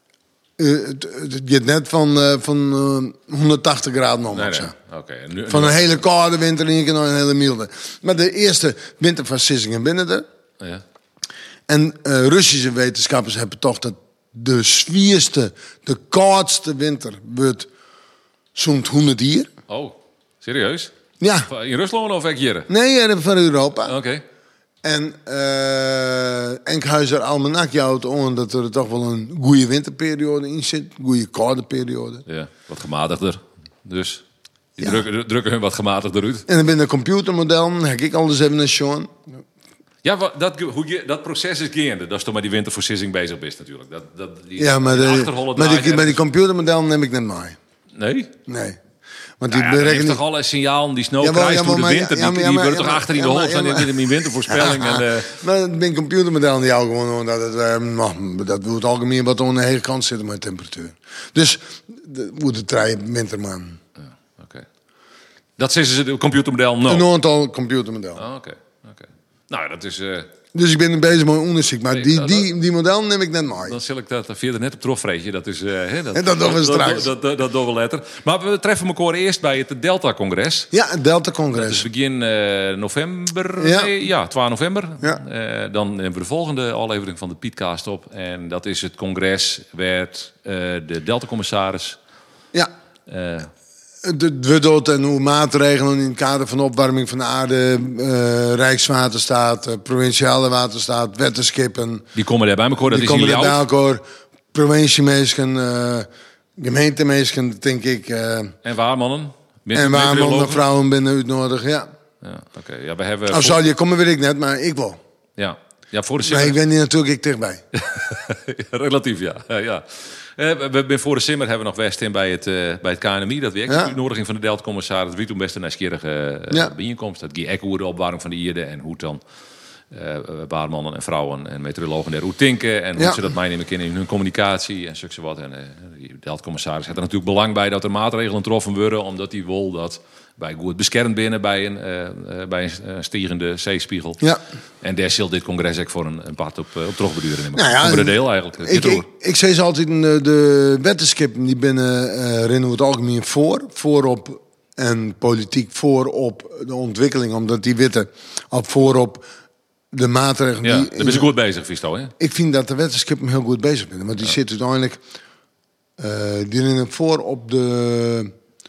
eh, het- het- je hebt net van, eh, van eh, 180 graden om. Nee, of nee. zo. Oké. en nu- Van nu- een hele koude winter in één keer naar een hele milde. Maar de eerste winter van Sissingen binnen er. Ja. En eh, Russische wetenschappers hebben toch dat de zwierste, de koudste winter wordt zo'n 100 hier. Oh, serieus? Ja, In Rusland of ik hier? Oké. nee, eh, van Europa. En eh Enkhuizer Almanak houdt aan dat er toch wel een goede winterperiode in zit. Een goede koude periode. Ja, wat gematigder. Dus die drukken, drukken hun wat gematigder uit. En dan ben de computermodellen, heb ik al eens even naar Sean. Ja, wa- dat, ge- hoe je, dat proces is gaande. Dat is toch maar die winterversissing bezig is natuurlijk. Dat, dat, die, Ja, maar, die de, achterholle maar, die, draait maar die ergens- computermodellen neem ik net mee. Nee? Nee. Want die Nou ja, dat berekenen heeft niet- toch alle signalen die snow Jawel, krijgt jawel, door de maar- winter. ja, maar- die ja, die maar- wordt toch ja, maar- achter in de ja, maar- hol van ja, maar- in mijn wintervoorspelling. en, eh, Maar het ben computermodel die jou gewoon hoor, dat het, eh, nou, dat doet het algemeen wat aan de hele kant zitten met temperatuur. Dus de- moet het draaien winterman. oké. Dat is ze het computermodel no. Een aantal computermodellen. Ah, Oké, oké. Nou, dat is... eh, Dus ik ben bezig met onderzoek. Maar Nee, die, dat- die, die model neem ik net mee. Dan zal ik dat verder net op terug, Freetje. Dat is... eh, hè, En dat doen we straks. Dat, dat, dat, dat doen we later. Maar we treffen elkaar eerst bij het Delta-congres. Ja, het Dus Delta-congres. begin eh, november. Ja. Nee, ja, 12 november. Ja. Eh, dan hebben we de volgende aflevering van de Pietcast op. En dat is het congres werd eh, de Delta-commissaris. Ja. eh, De Dwuddelt en hoe maatregelen in het kader van opwarming van de aarde, eh, Rijkswaterstaat, eh, provinciale waterstaat, wetenschappen. die komen daarbij elkaar. Dat die is in komen er bij Ljouwert. elkaar. Provinciemeesken, eh gemeentemeesken, denk ik. eh, En waarmannen. Met- en met waar mannen virologen. en vrouwen binnen uitnodigen. Ja. Ja, oké. Ja, we hebben... Als voor- zal je komen, weet ik net, maar ik wel. ja. ja, voor de Maar zomer- ik ben hier natuurlijk ik dichtbij. Relatief, ja. ja, ja. Eh, we- we hebben voor de Simmer hebben we nog West in bij het, eh, bij het KNMI. Dat werkt. Ja. De uitnodiging van de Deltcommissaris. Wie toen best een nieuwsgierige eh, Ja. bijeenkomst. Dat ging ook over de opwarming van de Ierden en hoe het dan eh, baarmannen en vrouwen en meteorologen daar hoe tinken en hoe Ja. ze dat meenemen kunnen in hun communicatie en zulke wat. En eh, de heldcommissaris heeft er natuurlijk belang bij dat er maatregelen getroffen worden, omdat die wol dat bij goed beschermd binnen bij een, eh, eh, bij een eh, stijgende zeespiegel. Ja. En daar zal dit congres ook voor een, een part op, eh, op terugbeduren. neem ik Nou aan. ja, Voor een deel eigenlijk. eh, Ik, dit ik, hoor. ik zei ze altijd, eh, de wetenschap die binnen eh rennen we het algemeen voor. Voorop en politiek voorop de ontwikkeling. Omdat die witte al voorop de maatregelen... ja, die- daar ben je goed bezig, Visto. Hè? Ik vind dat de wetenschap hem heel goed bezig bent. Want die zit uiteindelijk... eh die rennen voor op de...